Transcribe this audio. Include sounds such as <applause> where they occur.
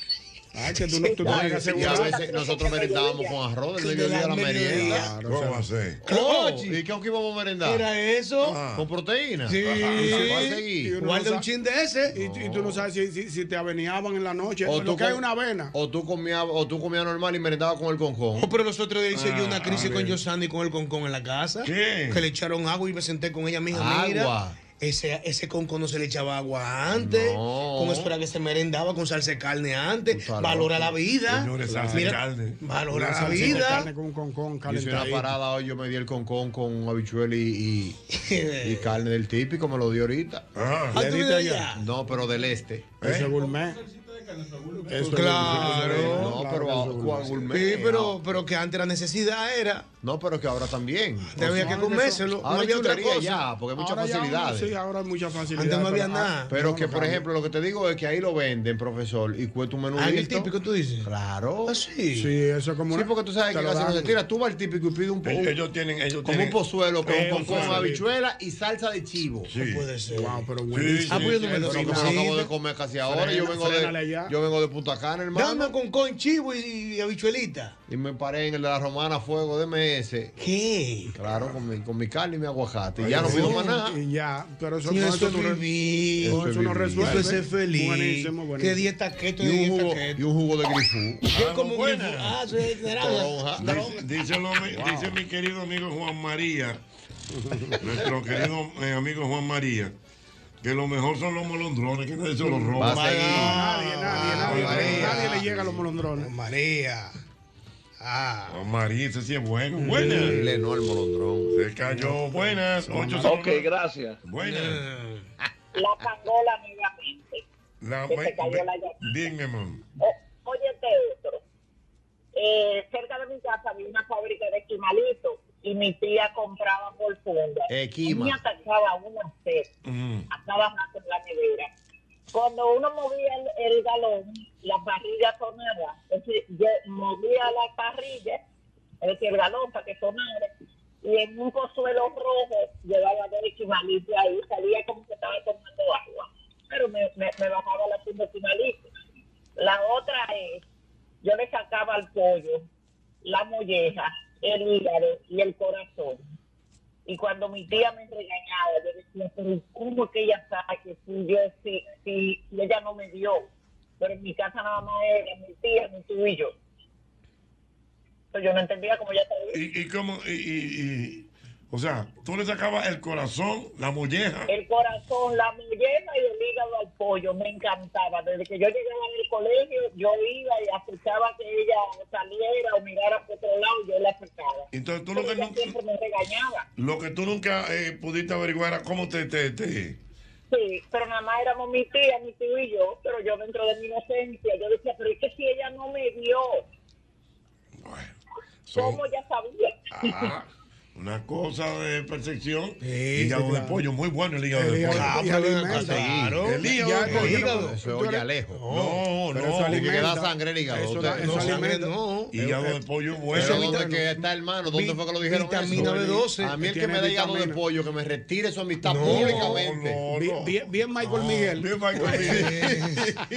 Ay, que tú no tú Ay, tienes que y a asegurar. veces nosotros merendábamos con arroz del mediodía a la merienda. Claro, ¿Cómo hacer? Oh, ¿Y qué íbamos a merendar? Era eso. ¿Con proteína? Sí. Ajá. ¿Cuál Ah. Y seguí? uno no sabe- Y, tú- y tú no sabes si, si- si te aveneaban en la noche. O lo tú que hay com- una avena. O tú comías o tú comías normal y merendabas con el concón. No, pero los otros días hice yo Ah, una crisis a con ver. Yosani y con el concón en la casa. ¿Qué? Que le echaron agua y me senté con ella, mija, Agua. mira. Ese, ese concón no se le echaba agua antes. Con espera que se merendaba con salsa de carne antes. Está Valora loco. la vida. Señores, salsa de Mira, carne. Valora Una la salsa de vida. Carne con Yo concón hice una calentadito. parada hoy, yo me di el concón con habichuela y, <laughs> y, y carne del típico, me lo dio ahorita. Ah, ¿Le ¿tú diste vives allá? allá? No, pero del ¿Eh? este. Eso es gourmet. Eso es gourmet. Claro. No, pero eso es gourmet. a- a gourmet. Sí, pero, pero que antes la necesidad era. No, pero que ahora también. Pues Te había que comérselo. No Ahora hay había otra chulería cosa. ya, porque hay muchas Ahora ya uno- facilidades. Sí, ahora hay mucha facilidad. Antes no había pero- nada. Pero no, que, no por cambia. ejemplo, lo que te digo es que ahí lo venden, profesor, y cuesta un menú. Ah, en el típico tú dices? Ah, Claro. sí. Sí, eso es como Sí, porque tú sabes te que lo casi no dan. se tira. Tú vas al típico y pides un Ellos, poco. ellos tienen. Ellos Como tienen- un pozuelo con, Eh, con, con pozuelo. habichuela y salsa de chivo. Sí. Wow, pero Sí, Ah, buenísimo. pues sí, sí, pero como yo acabo de comer casi ahora, Frena- yo, vengo frénale de, ya. yo vengo de Punta Cana, hermano. Dame concón, chivo y, y habichuelita. Y me paré en el de la romana fuego de MS. ¿Qué? Claro, con mi, con mi carne y mi aguacate. Y ya no pido Sí, más nada. Y ya, pero eso Sí, con eso eso tú re- vivir. con eso no resuelve. Eso es ser feliz. Buenísimo, buenísimo. ¿Qué dieta keto Y de un dieta jugo, keto? y un jugo de grifú. ¿Qué Ah, como no, buena. grifo? Ah, eso es Toronja. Dice, dice lo mi- dice mi querido amigo Juan María, nuestro querido eh, amigo Juan María, que lo mejor son los molondrones, que nadie se los roba. Ah, Va a seguir. Nadie, nadie, nadie, nadie, nadie le llega a los molondrones. Ah, María. Ah. Juan María, ese sí es bueno. Y Buenas. le no al molondrón. Se cayó. Buenas. Ocho Ok, gracias. Buenas. La cangola nuevamente. La, Que se cayó la llave. Dime, mam. Óyete otro. Eh, cerca de mi casa había una fábrica de esquimalitos y mi tía compraba por funda. Esquima. Tenía tachaba una sed, a cada rato en la nevera. Cuando uno movía el, el galón, la parrilla sonaba. Entonces yo movía la parrilla, es decir, el galón para que sonara. Y en un pozuelo rojo llevaba dos esquimalitos ahí, salía como que estaba tomando agua. Pero me, me, me bajaba la funda de esquimalitos. La otra es, yo le sacaba al pollo, la molleja, el hígado y el corazón. Y cuando mi tía me regañaba, yo decía, pero ¿cómo es que ella sabe que si yo, si, si, si ella no me dio? Pero en mi casa nada más era mi tía, mi tío y yo. Entonces yo no entendía cómo ella sabía. Y, y cómo, y, y- y- o sea, tú le sacabas el corazón, la molleja. El corazón, la mullena y el hígado al pollo, me encantaba. Desde que yo llegaba del colegio, yo iba y escuchaba que ella saliera o mirara por otro lado y yo la sacaba. Entonces tú lo Pero que, ella nu- siempre me regañaba. lo que tú nunca eh, pudiste averiguar era cómo te... te, te- Sí, pero nada más éramos mi tía, mi tío y yo, pero yo dentro de mi inocencia, yo decía, pero es que si ella no me dio, son- ¿cómo ya sabía? Ah, <laughs> una cosa de percepción. Sí, hígado sí, de claro. pollo, muy bueno el hígado El de hígado- pollo. Ah, El y alimenta. hígado, el hígado, Ya, de el pollo. hígado. Eso es Tú olla eres- lejos. No, Pero no, eso Porque que alimenta. da sangre el hígado. Eso Usted- da- eso no, alimenta. sangre no. Hígado de pollo Pero bueno. ¿dónde que está, hermano? ¿Dónde Vi- fue que lo dijeron vitamina eso? B12. A mí el que Tiene me da hígado de vitamina. pollo, que me retire su amistad No, públicamente. Bien, bien- bien Michael Ah, Miguel. Bien, Michael No,